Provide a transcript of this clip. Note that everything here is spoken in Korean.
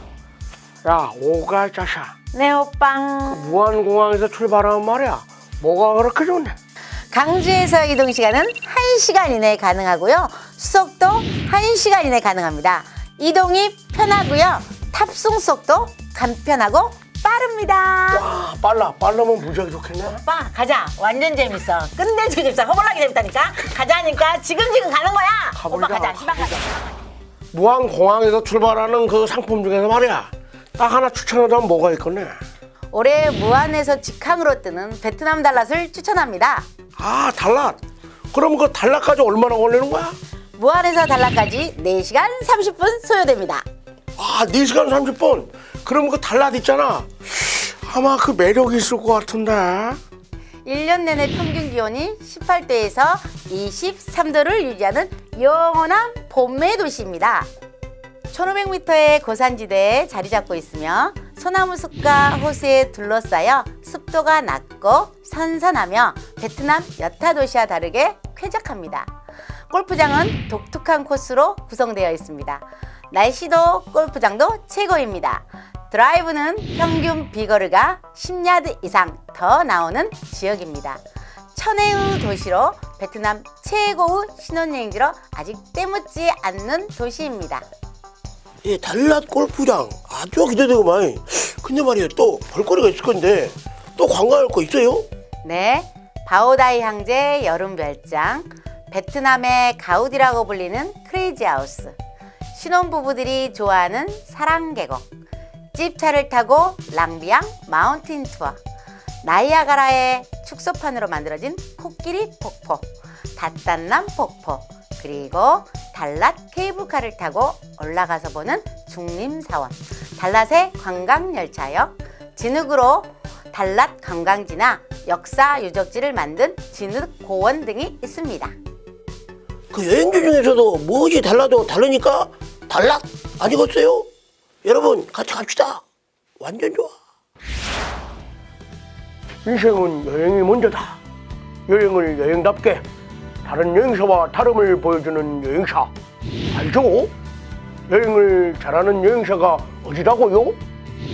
야 오가 자샤 네, 오빵. 무안공항에서 출발하면 말이야 뭐가 그렇게 좋네. 강주에서 이동 시간은 1시간 이내에 가능하고요. 수속도 1시간 이내에 가능합니다. 이동이 편하고요. 탑승 속도 간편하고 빠릅니다. 아 빨라 빨라면 무지하게 좋겠네. 오빠 가자. 완전 재밌어. 끝내주고 재밌어. 허벌나게 재밌다니까. 가자니까 지금 지금 가는 거야. 가보자, 오빠 가자. 시방 가자. 무안공항에서 출발하는 그 상품 중에서 말이야 딱 하나 추천하자면 뭐가 있겠네. 올해 무안에서 직항으로 뜨는 베트남 달랏을 추천합니다. 아 달랏. 그럼 그 달랏까지 얼마나 걸리는 거야? 무안에서 달랏까지 4시간 30분 소요됩니다. 아 4시간 30분. 그럼 그 달랏 있잖아. 아마 그 매력이 있을 것 같은데. 1년 내내 평균 기온이 18도에서 23도를 유지하는 영원한 봄의 도시입니다. 1500m의 고산지대에 자리 잡고 있으며 소나무 숲과 호수에 둘러싸여 습도가 낮고 선선하며 베트남 여타 도시와 다르게 쾌적합니다. 골프장은 독특한 코스로 구성되어 있습니다. 날씨도 골프장도 최고입니다. 드라이브는 평균 비거리가 10야드 이상 더 나오는 지역입니다. 천혜의 도시로 베트남 최고의 신혼여행지로 아직 때묻지 않는 도시입니다. 예, 달랏 골프장 아주 기대되고만. 근데 말이에요, 또 볼거리가 있을 건데 또 관광할 거 있어요? 네, 바오다이 항제 여름 별장, 베트남의 가우디라고 불리는 크레이지 하우스, 신혼부부들이 좋아하는 사랑 계곡, 찝차를 타고 랑비앙 마운틴 투어, 나이아가라의 축소판으로 만들어진 코끼리 폭포, 닷단남 폭포, 그리고 달랏 케이블카를 타고 올라가서 보는 중림사원, 달랏의 관광열차역, 진흙으로 달랏 관광지나 역사 유적지를 만든 진흙 고원 등이 있습니다. 그 여행지 중에서도 무엇이 달라도 다르니까 달랏 아니겠어요? 여러분 같이 갑시다. 완전 좋아. 인생은 여행이 먼저다. 여행을 여행답게 다른 여행사와 다름을 보여주는 여행사 알죠? 여행을 잘하는 여행사가 어디라고요?